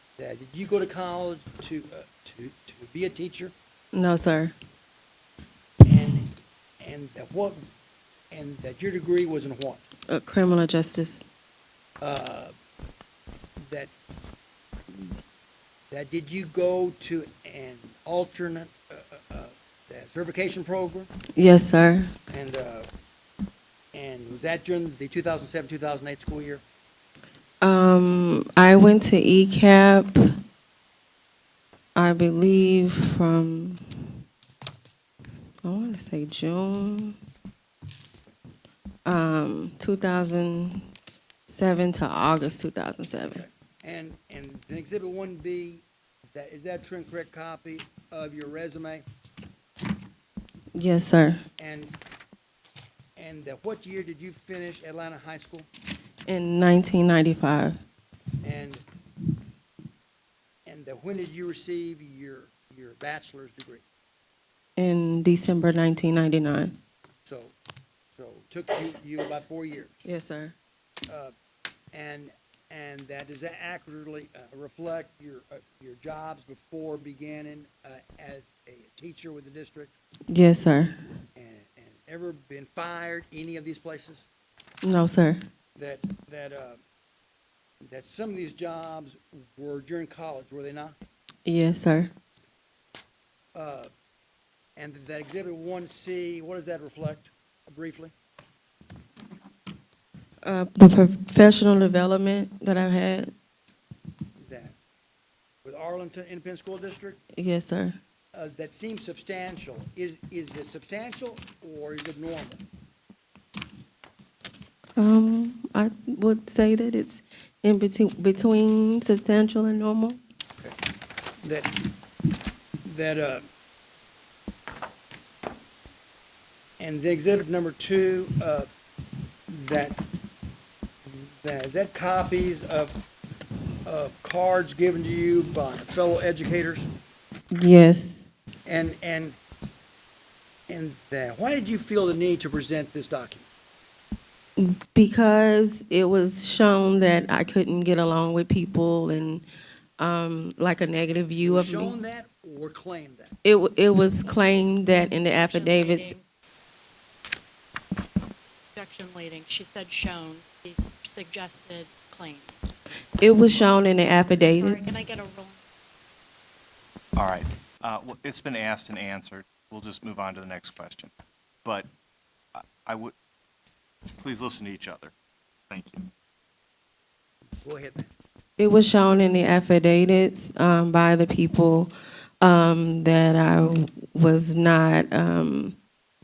Dad, did you go to college to, uh, to, to be a teacher? No, sir. And, and that what, and that your degree was in what? Uh, criminal justice. Uh, That, that did you go to an alternate, uh, uh, uh, that certification program? Yes, sir. And, uh, and was that during the two thousand seven, two thousand eight school year? Um, I went to E ECAP, I believe, from, I want to say June, um, 2007 to August 2007. And, and in exhibit one B, that, is that a true and correct copy of your resume? Yes, sir. And, and that what year did you finish Atlanta High School? In 1995. And, and that when did you receive your, your bachelor's degree? In December 1999. So, so took you, you about four years. Yes, sir. And, and that does that accurately uh, reflect your, uh, your jobs before beginning uh, as a teacher with the district? Yes, sir. And, and ever been fired any of these places? No, sir. That, that, uh, that some of these jobs were during college, were they not? Yes, sir. Uh, And that exhibit one C, what does that reflect briefly? Uh, the professional development that I've had. That with Arlington Independent School District, Yes, sir. uh, that seems substantial. Is, is it substantial or is it normal? Um, I would say that it's in between, between substantial and normal. That, that, uh, and the exhibit number two, uh, that, that, that copies of, of cards given to you by fellow educators? Yes. And, and, and that, why did you feel the need to present this document? Because it was shown that I couldn't get along with people and, um, like a negative view of Shown me. that or claimed that? It, wa- it was claimed that in the affidavits, Objection leading, she said shown, she suggested claim. it was shown in the Sorry, affidavits. can I get a roll? All right. Uh, well, It's been asked and answered. We'll just move on to the next question. But I- I would, please listen to each other. Thank you. Go ahead, ma'am. It was shown in the affidavits um, by the people um, that I was not um,